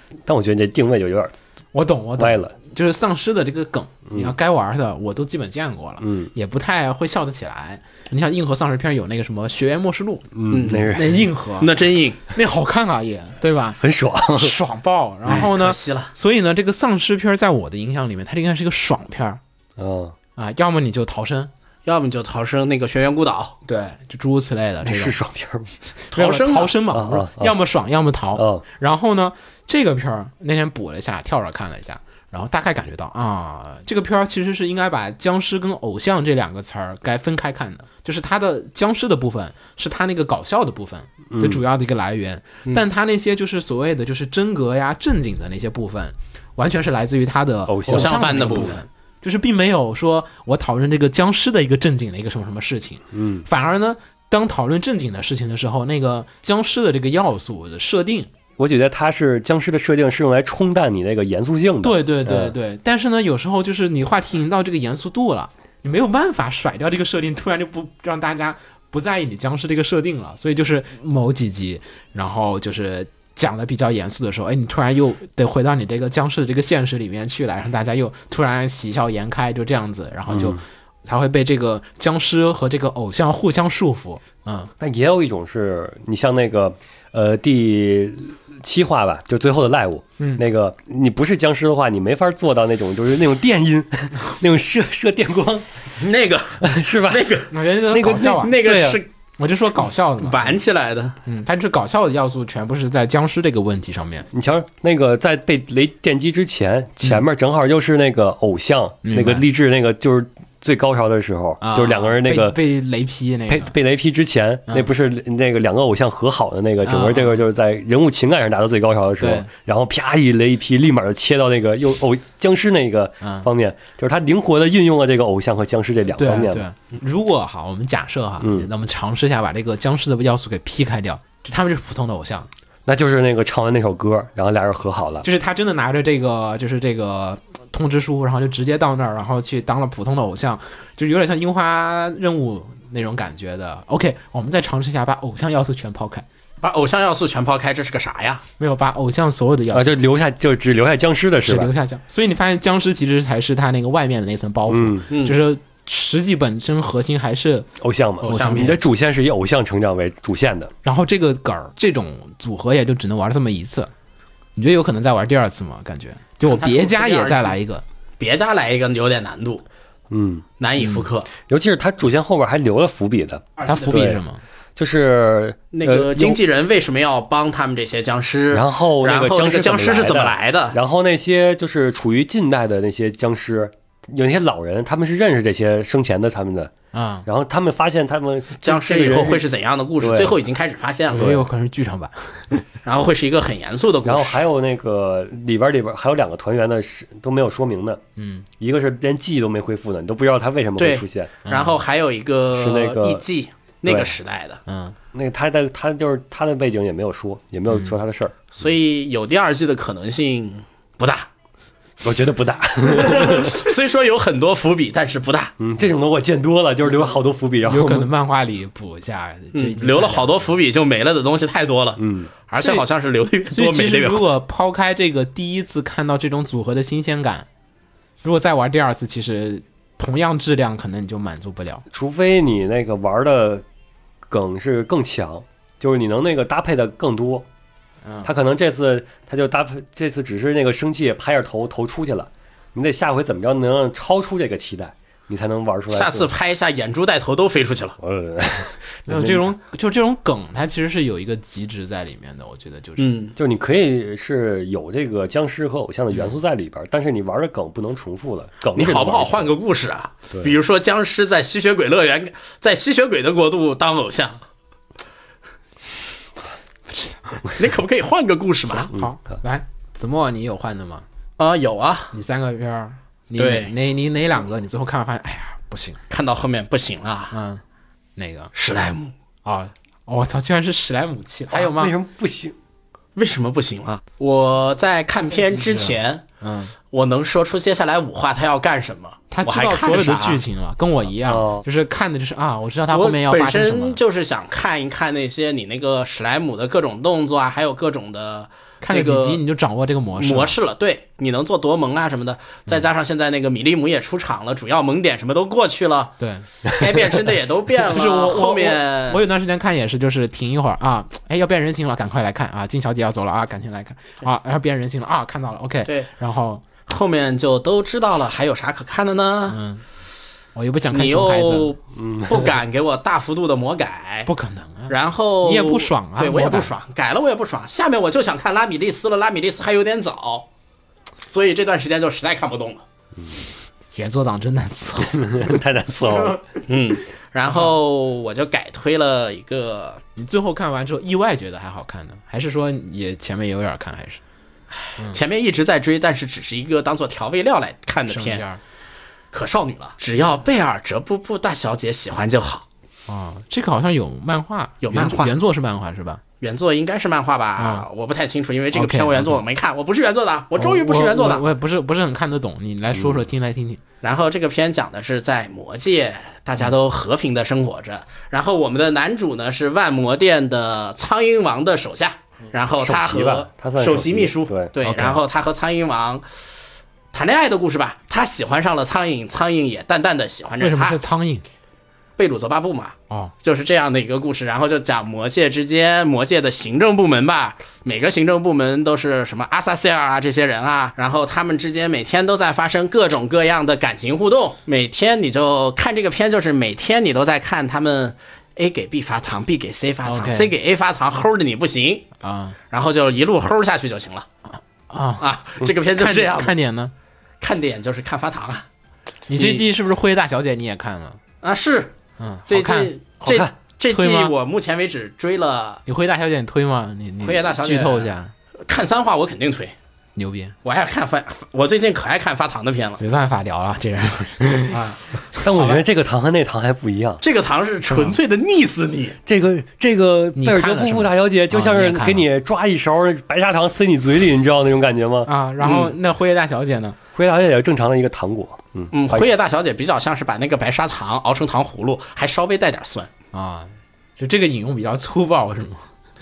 但我觉得你这定位就有点我懂我懂歪，了。就是丧尸的这个梗，你要该玩的我都基本见过了，嗯，也不太会笑得起来。你像硬核丧尸片有那个什么《学员末世录》，嗯，那是？那硬核，那真硬，那好看啊也对吧很爽。爽爆！然后呢可，惜了。所以呢，这个丧尸片在我的印象里面，它应该是一个爽片儿 嗯，啊，要么你就逃生，要么就逃生那个学员孤岛，对，就诸如此类的这种那是爽片吗？没有逃生嘛逃生嘛，啊不是啊啊要么爽，要么逃。嗯然后呢，这个片儿那天补了一下，跳着看了一下，然后大概感觉到啊，这个片儿其实是应该把僵尸跟偶像这两个词儿该分开看的，就是它的僵尸的部分是它那个搞笑的部分嗯的主要的一个来源，但它那些就是所谓的就是真格呀、正经的那些部分，完全是来自于它的偶像像番的那个部部分。就是并没有说我讨论这个僵尸的一个正经的一个什么什么事情，嗯，反而呢，当讨论正经的事情的时候，那个僵尸的这个要素的设定，我觉得它是僵尸的设定是用来冲淡你那个严肃性的。对对对嗯对。但是呢，有时候就是你话题引到这个严肃度了，你没有办法甩掉这个设定，突然就不让大家不在意你僵尸这个设定了。所以就是某几集，然后就是。讲的比较严肃的时候，哎，你突然又得回到你这个僵尸的这个现实里面去了，让大家又突然喜笑颜开，就这样子，然后就才会被这个僵尸和这个偶像互相束缚。嗯，但也有一种是你像那个呃第七话吧，就最后的 live，嗯，那个你不是僵尸的话，你没法做到那种就是那种电 音，那种射射电光，那 个 是吧？那 个我觉得那个搞笑啊，那个对啊是我就说搞笑的嘛。玩起来的，嗯，但这搞笑的要素全部是在僵尸这个问题上面。你瞧，那个在被雷电击之前，前面正好又是那个偶像，明白那个励志，那个就是最高潮的时候，啊、就是两个人那个被被雷劈那被个，嗯被雷劈之前，那不是那个两个偶像和好的那个，整啊个这个就是在人物情感上达到最高潮的时候对，然后啪一雷一劈，立马就切到那个又偶僵尸那个嗯，方面，就是他灵活的运用了这个偶像和僵尸这两对方啊面对嘛。啊。如果哈，我们假设哈，嗯那我们尝试一下把这个僵尸的要素给劈开掉，就他们就是普通的偶像，那就是那个唱完那首歌，然后俩人和好了，就是他真的拿着这个，就是这个呃通知书，然后就直接到那儿，然后去当了普通的偶像，就是有点像樱花任务那种感觉的。OK，我们再尝试一下把偶像要素全抛开，把偶像要素全抛开，这是个啥呀？没有把偶像所有的要啊，素就留下就只留下僵尸的只是吧留？下僵，所以你发现僵尸其实才是他那个外面的那层包袱，嗯，嗯就是实际本身核心还是偶像嘛，偶像片你的主线是以偶像成长为主线的，然后这个梗儿这种组合也就只能玩这么一次，你觉得有可能再玩第二次吗？感觉就我看他出别不出家第也二再次来一个，别家来一个有点难度，嗯，难以复刻。尤其是他主线后边还留了伏笔的，他伏笔对是吗？就是那呃个有经纪人为什么要帮他们这些僵尸？然后那然个后僵这尸个僵尸是怎么来的？来的？然后那些就是处于近代的那些僵尸，有那些老人，他们是认识这些生前的他们的，啊、然后他们发现他们僵尸以后会是，是怎样的故事？对最后已经开始发现也了，有可能是剧场版。然后会是一个很严肃的故然后事。还有那个里边里边还有两个团员的是都没有说明的，嗯，一个是连记忆都没恢复呢，你都不知道他为什么会对出现。嗯然后还有一是那个个艺伎，那个对时代的，嗯，那个他的他就是他的背景也没有说，也没有说他的事儿，所以有第二季的可能性不大。 我觉得不大。虽说有很多伏笔，但是不大。嗯，这种的我见多了，就是留好多伏笔，然后有我可们能漫画里补一下，就已嗯经，留了删好多伏笔就没了的东西太多了，嗯，而且好像是留的越所以多其没实的越如好。果 抛开这个第一次看到这种组合的新鲜感，如果再玩第二次，其实同样质量可能你就满足不了。除非你那个玩的梗是更强，就是你能那个搭配的更多。嗯他可能这次他就搭配，这次只是那个生气拍着头头出去了，你得下回怎么着能让超出这个期待，你才能 玩出来。下次拍一下眼珠带头都飞出去了。 呃，没有这种，就这种梗，它其实是有一个极值在里面的。我觉得就是，嗯，就是你可以是有这个僵尸和偶像的元素在里边，但是你玩的梗不能重复了。梗嗯你只能好不玩一好次换个故事啊对？比如说僵尸在吸血鬼乐园，在吸血鬼的国度当偶像， 你可不可以换个故事嘛？好，来，子墨，你有换的吗？啊，有啊，你三个片儿，你对哪哪你哪两个？你最后看完发现，哎呀，不行，看到后面不行了，嗯，哪个史莱姆啊？我操，居然是史莱姆七，还有吗为？什么不 行？为什么不行了？我在看片之前，嗯，我能说出接下来五话他要干什么，他我知还道看所有的啥剧情了，跟我一样，哦就是看的就是啊，我知道他我后面要本发生什么身。就是想看一看那些你那个史莱姆的各种动作啊，还有各种的看那了个几集你就掌握这个模式了。啊嗯模式了。对，你能做夺盟啊什么的，再加上现在那个米利姆也出场了，主要萌点什么都过去了，对，该变身的也都变 了。就是我我后我面我有段时间看也是，就是停一会儿啊，哎要变人形了，赶快来看啊，金小姐要走了啊，赶紧来看啊，然后变人形了啊，看到了，OK，对，然后后面就都知道了，还有啥可看的呢？嗯，我又不想看你熊孩子，又不敢给我大幅度的魔改，不可能啊，然后你也不爽啊对我也魔改不爽，改了我也不爽。下面我就想看拉米利斯了，拉米利斯还有点早，所以这段时间就实在看不动了。原作党真难伺候。太难伺候 了。嗯，然后我就改推了一个， 你最后看完之后意外觉得还好看呢，还是说也前面也有点看，还是嗯前面一直在追，但是只是一个当做调味料来看的什么片片，儿可少女了。只要贝尔哲布布大小姐喜欢就好。啊？这个好像有漫画，有原漫画原作是漫画是吧？原作应该是漫画吧，啊我不太清楚，因为这个 OK，哦片我原作我没看，我不是原作党，我终于不是原作嗯我党我。我也不是不是很看得懂，你来说说听来听听。然后这个片讲的是在魔界，大家都和平的生活着。然后我们的男主呢是万魔殿的苍鹰王的手下，然后他嗯首席吧和他算是首首席秘书对对， OK 然后他和苍鹰王谈恋爱的故事吧，他喜欢上了苍蝇，苍蝇也淡淡的喜欢为着什么他是。苍蝇？贝鲁泽巴布嘛，哦，就是这样的一个故事，然后就讲魔界之间，魔界的行政部门吧，每个行政部门都是什么阿萨塞尔啊这些人啊，然后他们之间每天都在发生各种各样的感情互动，每天你就看这个片，就是每天你都在看他们 A 给 B 发糖，B 给 C 发糖 OK c 给 A 发糖齁的你不行，啊然后就一路齁下去就行了啊，啊，这个片就是这样的，看点呢？看点就是看发糖啊你这季是不是《辉夜大小姐》你也看了？啊是，嗯，这好看。这这看这推季吗我目前为止追了你《辉夜大小姐》你推吗？你你辉夜大小姐剧透一下，看三话，我肯定推。牛逼，我爱看发，我最近可爱看发糖的片了。没办法聊了，这人但我觉得这个糖和那糖还不一样。这个糖是纯粹的溺死你，这个这个你贝尔看格了是瀑布吗大小姐就像啊你是也看给你抓一勺白砂糖塞你嘴里，你知道那种感觉吗？啊。然后那《辉夜大小姐》呢？回答也是正常的一个糖果，嗯嗯，白辉夜大小姐比较像是把那个白砂糖熬成糖葫芦，还稍微带点酸。啊，就这个引用比较粗暴是吗？